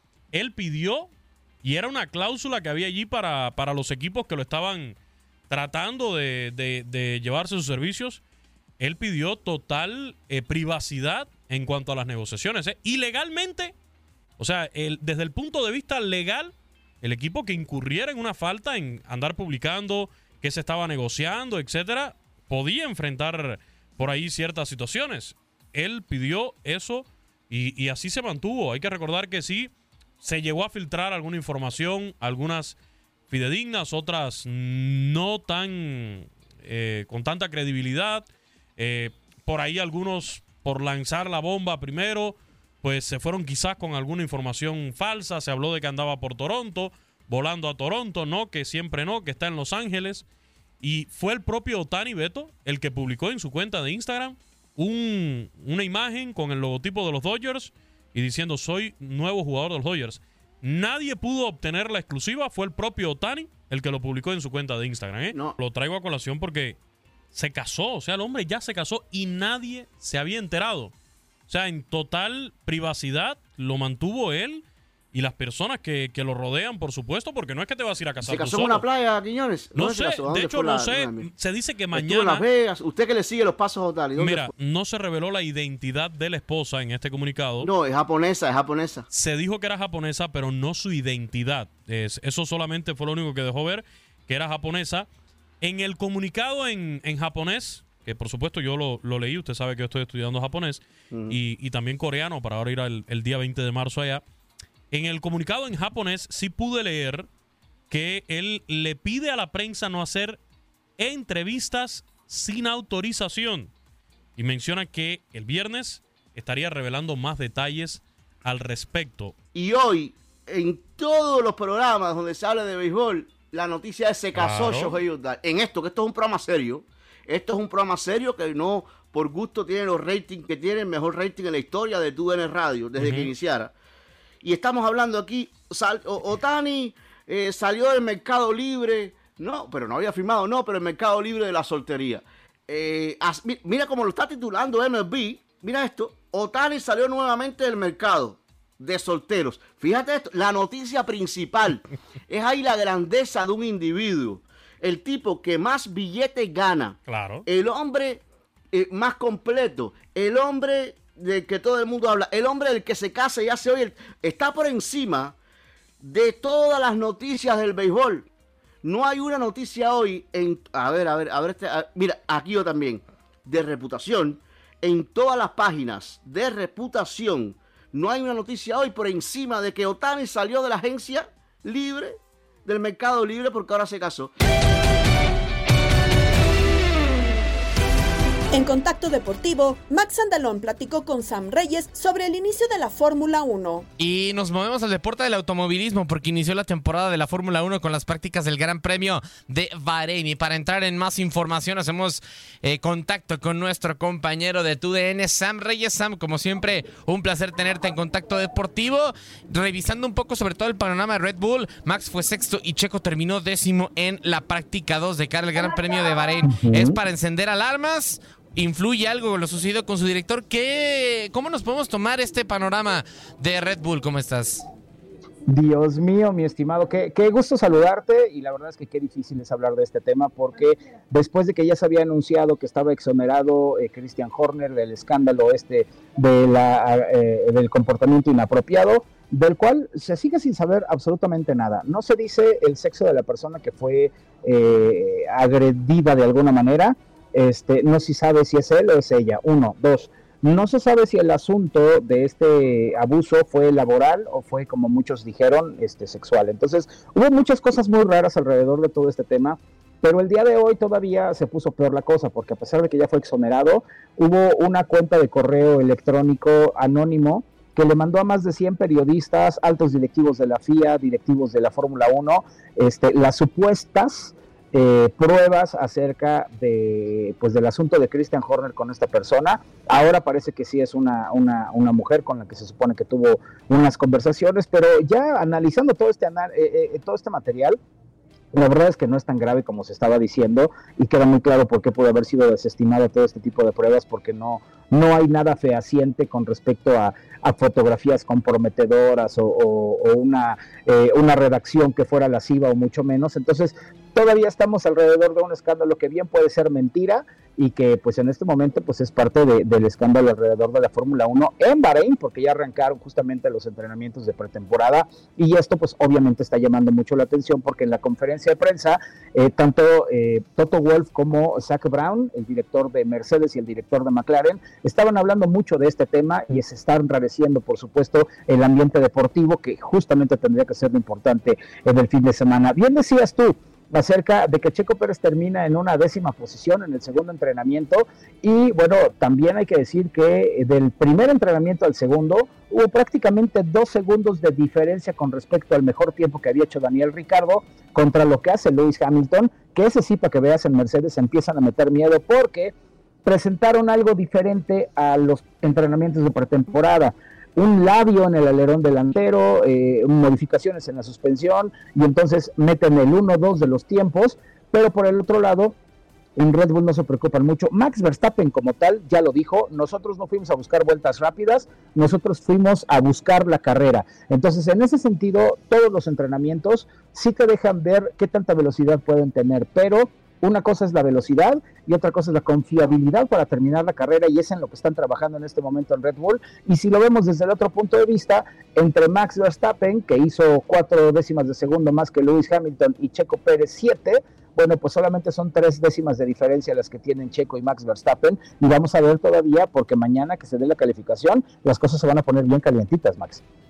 él pidió, y era una cláusula que había allí para, para los equipos que lo estaban tratando de, llevarse sus servicios, él pidió total eh, privacidad en cuanto a las negociaciones. ¿eh? Y legalmente, o sea, desde el punto de vista legal, el equipo que incurriera en una falta, en andar publicando que se estaba negociando, etcétera, podía enfrentar por ahí ciertas situaciones. Él pidió eso y, y así se mantuvo. Hay que recordar que sí, se llegó a filtrar alguna información, algunas fidedignas, otras no tan eh, con tanta credibilidad. Eh, por ahí algunos por lanzar la bomba primero, pues se fueron quizás con alguna información falsa. Se habló de que andaba por Toronto, volando a Toronto, no, que siempre no, que está en Los Ángeles. Y fue el propio Otani Beto el que publicó en su cuenta de Instagram un- una imagen con el logotipo de los Dodgers y diciendo soy nuevo jugador de los Dodgers. Nadie pudo obtener la exclusiva, fue el propio Otani el que lo publicó en su cuenta de Instagram. ¿eh? Lo traigo a colación porque se casó, o sea, el hombre ya se casó y nadie se había enterado. O sea, en total privacidad lo mantuvo él y las personas que, que lo rodean, por supuesto, porque no es que te vas a ir a casar ¿Se casó en una playa, Quiñones? No ¿Dónde se sé, casó? de ¿Dónde hecho no la- sé. Se dice que Estuvo en mañana... Las Vegas. Usted que le sigue los pasos a. ¿dónde Mira, fue? no se reveló la identidad de la esposa en este comunicado. No, es japonesa, es japonesa. Se dijo que era japonesa, pero no su identidad. Es- eso solamente fue lo único que dejó ver, que era japonesa. En el comunicado en, en japonés, que por supuesto yo lo, lo leí, usted sabe que yo estoy estudiando japonés, y, y también coreano para ahora ir al, el día 20 de marzo allá. En el comunicado en japonés sí pude leer que él le pide a la prensa no hacer entrevistas sin autorización. Y menciona que el viernes estaría revelando más detalles al respecto. Y hoy, en todos los programas donde se habla de béisbol, la noticia es se casó Claro. En esto, que esto es un programa serio. Esto es un programa serio que no por gusto tiene los ratings que tiene, el mejor rating en la historia de TUDN Radio, desde que iniciara. Y estamos hablando aquí, sal- Otani eh, salió del mercado libre, no, pero no había firmado, no, pero el mercado libre de la soltería. Eh, as- mira cómo lo está titulando MLB, mira esto, Otani salió nuevamente del mercado de solteros. Fíjate esto, la noticia principal es ahí la grandeza de un individuo, el tipo que más billetes gana, Claro. el hombre eh, más completo, el hombre del que todo el mundo habla, el hombre del que se casa y hace hoy, está por encima de todas las noticias del béisbol. No hay una noticia hoy en, a ver, a ver, a ver, este, mira, aquí yo también, de reputación, en todas las páginas de reputación, no hay una noticia hoy por encima de que Otani salió de la agencia libre, del mercado libre, porque ahora se casó. En Contacto Deportivo, Max Andalón platicó con Sam Reyes sobre el inicio de la Fórmula 1. Y nos movemos al deporte del automovilismo porque inició la temporada de la Fórmula 1 con las prácticas del Gran Premio de Bahrein. Y para entrar en más información, hacemos eh, contacto con nuestro compañero de TUDN, Sam Reyes. Sam, como siempre, un placer tenerte en contacto deportivo. Revisando un poco sobre todo el panorama de Red Bull, Max fue sexto y Checo terminó décimo en la práctica 2 de cara al Gran Premio de Bahrein. ¿Es para encender alarmas? ¿Influye algo lo sucedido con su director? ¿Qué, ¿Cómo nos podemos tomar este panorama de Red Bull? ¿Cómo estás? Dios mío, mi estimado, qué, qué gusto saludarte y la verdad es que qué difícil es hablar de este tema porque después de que ya se había anunciado que estaba exonerado eh, Christian Horner del escándalo este de la, eh, del comportamiento inapropiado, del cual se sigue sin saber absolutamente nada. No se dice el sexo de la persona que fue eh, agredida de alguna manera, este, no se sabe si es él o es ella, uno, dos. No se sabe si el asunto de este abuso fue laboral o fue, como muchos dijeron, este, sexual. Entonces, hubo muchas cosas muy raras alrededor de todo este tema, pero el día de hoy todavía se puso peor la cosa, porque a pesar de que ya fue exonerado, hubo una cuenta de correo electrónico anónimo que le mandó a más de 100 periodistas, altos directivos de la FIA, directivos de la Fórmula 1, este, las supuestas eh, pruebas acerca de pues del asunto de Christian Horner con esta persona. Ahora parece que sí es una, una, una mujer con la que se supone que tuvo unas conversaciones, pero ya analizando todo este, ana- eh, eh, todo este material, la verdad es que no es tan grave como se estaba diciendo y queda muy claro por qué pudo haber sido desestimado todo este tipo de pruebas porque no, no hay nada fehaciente con respecto a, fotografías comprometedoras o una, eh, una redacción que fuera lasciva o mucho menos. Entonces, todavía estamos alrededor de un escándalo que bien puede ser mentira y que pues en este momento pues es parte de- del escándalo alrededor de la Fórmula 1 en Bahrein porque ya arrancaron justamente los entrenamientos de pretemporada y esto pues obviamente está llamando mucho la atención porque en la conferencia de prensa eh, tanto eh, Toto Wolf como Zach Brown, el director de Mercedes y el director de McLaren, estaban hablando mucho de este tema y se está enrareciendo por supuesto el ambiente deportivo que justamente tendría que ser lo importante en el fin de semana. Bien decías tú, acerca de que Checo Pérez termina en una décima posición en el segundo entrenamiento. Y bueno, también hay que decir que del primer entrenamiento al segundo hubo prácticamente dos segundos de diferencia con respecto al mejor tiempo que había hecho Daniel Ricardo contra lo que hace Lewis Hamilton, que ese sí para que veas en Mercedes empiezan a meter miedo porque presentaron algo diferente a los entrenamientos de pretemporada un labio en el alerón delantero, eh, modificaciones en la suspensión, y entonces meten el 1-2 de los tiempos, pero por el otro lado, en Red Bull no se preocupan mucho. Max Verstappen como tal ya lo dijo, nosotros no fuimos a buscar vueltas rápidas, nosotros fuimos a buscar la carrera. Entonces, en ese sentido, todos los entrenamientos sí te dejan ver qué tanta velocidad pueden tener, pero una cosa es la velocidad y otra cosa es la confiabilidad para terminar la carrera y es en lo que están trabajando en este momento en Red Bull. Y si lo vemos desde el otro punto de vista, entre Max Verstappen, que hizo cuatro décimas de segundo más que Lewis Hamilton, y Checo Pérez siete, bueno, pues solamente son tres décimas de diferencia las que tienen Checo y Max Verstappen. Y vamos a ver todavía, porque mañana que se dé la calificación, las cosas se van a poner bien calientitas, Max.